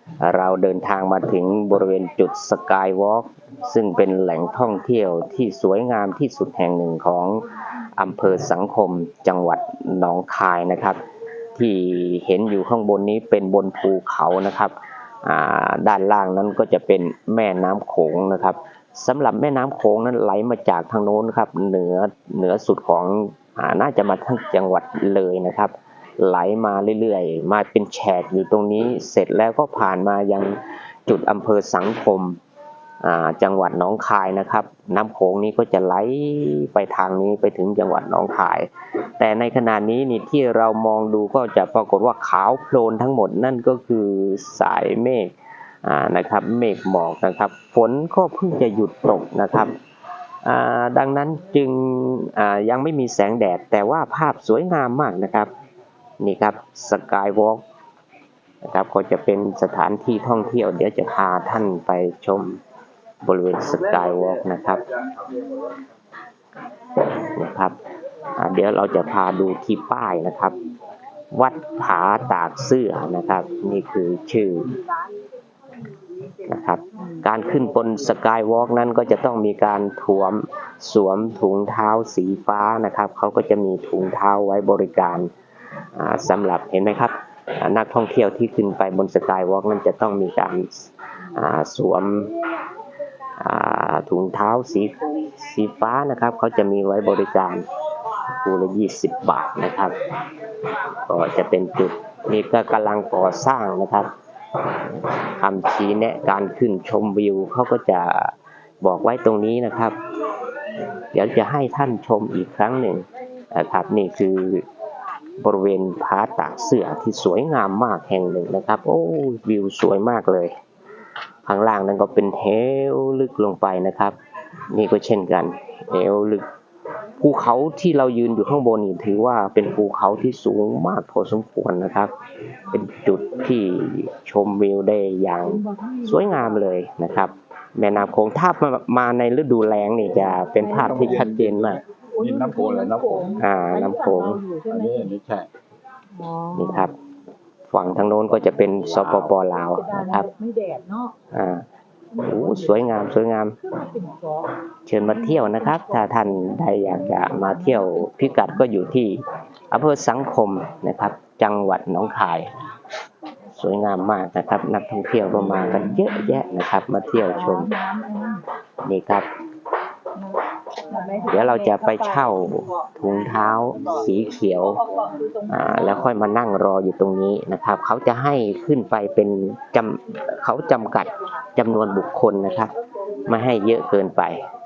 เราเดินทางมาถึงบริเวณจุดสกายวอล์กซึ่งเป็นแหล่งท่องเที่ยวที่สวยงามที่สุดแห่งหนึ่งของอำเภอสังคมจังหวัดหนองคายนะครับ ที่เห็นอยู่ข้างบนนี้เป็นบนภูเขานะครับ ด้านล่างนั้นก็จะเป็นแม่น้ำโขงนะครับสำหรับแม่น้ำโขงนั้นไหลมาจากทางโน้นครับเหนือเหนือสุดของ น่าจะมาทั้งจังหวัดเลยนะครับ ไหลมาเรื่อยๆ มาเป็นแฉกอยู่ตรงนี้ เสร็จแล้วก็ผ่านมายังจุดอำเภอสังคมจังหวัดหนองคายนะครับ น้ำโขงนี้ก็จะไหลไปทางนี้ไปถึงจังหวัดหนองคาย แต่ในขณะนี้นี่ที่เรามองดูก็จะปรากฏว่าขาวโพลนทั้งหมดนั่นก็คือสายเมฆนะครับ เมฆหมอกนะครับ ฝนก็เพิ่งจะหยุดตกนะครับ ดังนั้นจึงยังไม่มีแสงแดด แต่ว่าภาพสวยงามมากนะครับ นี่ครับสกายวอล์กนะครับก็จะเป็นสถานที่ท่องเที่ยว เดี๋ยวจะพาท่านไปชมบริเวณสกายวอล์กนะครับนะครับเดี๋ยวเราจะพาดูที่ป้ายนะครับ วัดผาตากเสื้อนะครับ นี่คือชื่อ นะครับ การขึ้นบนสกายวอล์กนั้นก็จะต้องมีการถวมสวมถุงเท้าสีฟ้านะครับ เขาก็จะมีถุงเท้าไว้บริการอ่าสำหรับเห็นไหมครับ นักท่องเที่ยวที่ขึ้นไปบนสกายวอล์กนั้นจะต้องมีการสวมถุงเท้าสีสีฟ้านะครับ เขาจะมีไว้บริการคูละ20บบาทนะครับ ก็จะเป็นจุดนี้ก็กำลังก่อสร้างนะครับ คำชี้แนะการขึ้นชมวิวเขาก็จะบอกไว้ตรงนี้นะครับ เดี๋ยวจะให้ท่านชมอีกครั้งหนึ่งนะครับนี่คือบริเวณผาตากเสือที่สวยงามมากแห่งหนึ่งนะครับ โอ้วิวสวยมากเลยข้างล่างนั้นก็เป็นเหวลึกลงไปนะครับ นี่ก็เช่นกันเหวลึก ภูเขาที่เรายืนอยู่ข้างบนนี่ถือว่าเป็นภูเขาที่สูงมากพอสมควรนะครับ เป็นจุดที่ชมวิวได้อย่างสวยงามเลยนะครับ แม่น้ำโขงถ้ามามาในฤดูแล้งนี่จะเป็นภาพที่ชัดเจนมากนี่น้ำโขงเหรอน้ำโขงอ่าน้ำโขงอันนี้อันนี้ใช่นี่ครับ ฝั่งทางโน้นก็จะเป็นสปปลาวนะครับไม่แดดเนาะอ่า โอ้สวยงามสวยงาม เชิญมาเที่ยวนะครับ ถ้าท่านใดอยากจะมาเที่ยวพิกัดก็อยู่ที่อำเภอสังคมนะครับ จังหวัดหนองคาย สวยงามมากนะครับ นักท่องเที่ยวก็มากันเยอะแยะนะครับ มาเที่ยวชมนี่ครับ เดี๋ยวเราจะไปเช่าถุงเท้าสีเขียวอ่าแล้วค่อยมานั่งรออยู่ตรงนี้นะครับ เขาจะให้ขึ้นไปเป็นจำเขาจำกัดจำนวนบุคคลนะครับ ไม่ให้เยอะเกินไป